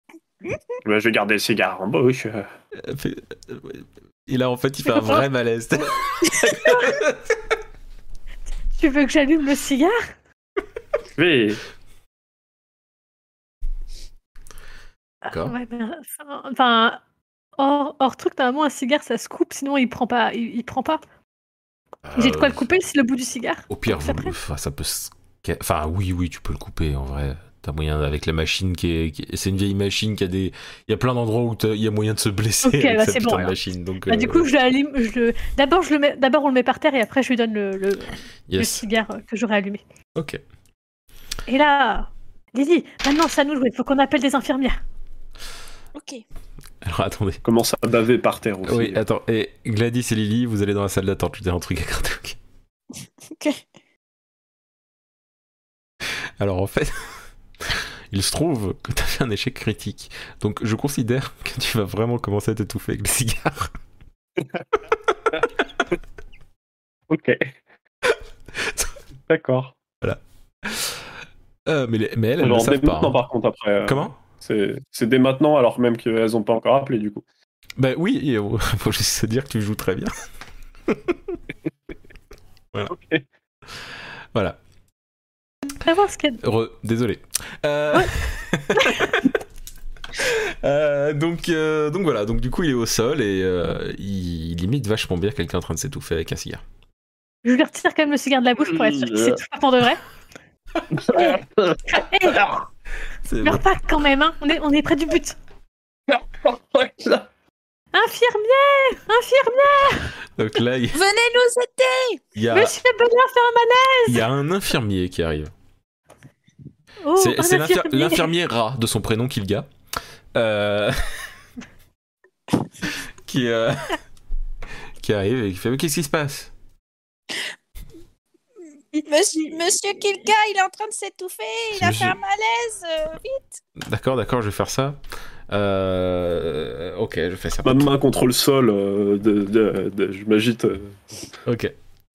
Bah, je vais garder le cigare en bouche. euh. Euh, fait- euh, ouais. Et là, en fait, il fait un Mais comment vrai malaise. Tu veux que j'allume le cigare Oui, D'accord. Ouais, mais, enfin, enfin, hors, hors truc, normalement, un cigare, ça se coupe, sinon il prend pas. Il, il prend pas. Ah, J'ai de quoi le couper, c'est le bout du cigare. Au pire, vous, Ça prend. enfin, ça peut. se ca- Enfin, oui, oui, tu peux le couper en vrai. T'as moyen avec la machine qui est. qui- C'est une vieille machine qui a des. Il y a plein d'endroits où t'as- il y a moyen de se blesser Ok, avec bah, cette c'est bon, putain de alors. machine. Donc, Bah, euh, du coup, je l'allume. je le- D'abord, je le mets... D'abord, on le met par terre et après, je lui donne le, le- le yes. cigare euh, que j'aurais allumé. Ok. Et là, Lily, maintenant, ça nous joue. Il faut qu'on appelle des infirmières. Ok. Alors, attendez. commence à baver par terre aussi. Oui, attends. Et Gladys et Lily, vous allez dans la salle d'attente. Je vous dis un truc à Kratouk. Ok. Alors, en fait. Il se trouve que t'as fait un échec critique. Donc, je considère que tu vas vraiment commencer à t'étouffer avec les cigares. Ok. D'accord. Euh, mais, les- mais elles, elles ne Genre, le dès savent pas. maintenant, hein. par contre, après. euh, Comment C'est c'est dès maintenant, alors même qu'elles n'ont pas encore appelé, du coup. Bah oui, et, euh, faut juste se dire que tu joues très bien. Ok. Voilà. Très voir ce qu'il y a de- Heureux, désolé. Euh, euh, donc, euh, donc voilà, donc du coup il est au sol et euh, il, il imite vachement bien quelqu'un en train de s'étouffer avec un cigare. Je lui retire quand même le cigare de la bouche pour être sûr qu'il Euh. s'étouffe pas pour de vrai. Eh, C'est meurs pas quand même, hein. on, est, on est près du but. Infirmière Infirmière Donc là, il Venez nous aider il y a, Monsieur Bonheur fait un malade il y a un infirmier qui arrive. Oh, C'est un c'est l'infir- infirmier. l'infirmier rat de son prénom qu'il gars. Euh, qui, euh, qui arrive et qui fait Mais Qu'est-ce qui se passe Monsieur, Monsieur Kilka, il est en train de s'étouffer, il a Monsieur- fait un malaise. euh, oui. D'accord, d'accord, je vais faire ça. Euh, ok, je fais ça. Ma main contre le sol, euh, de- de- de- je m'agite. euh, Ok.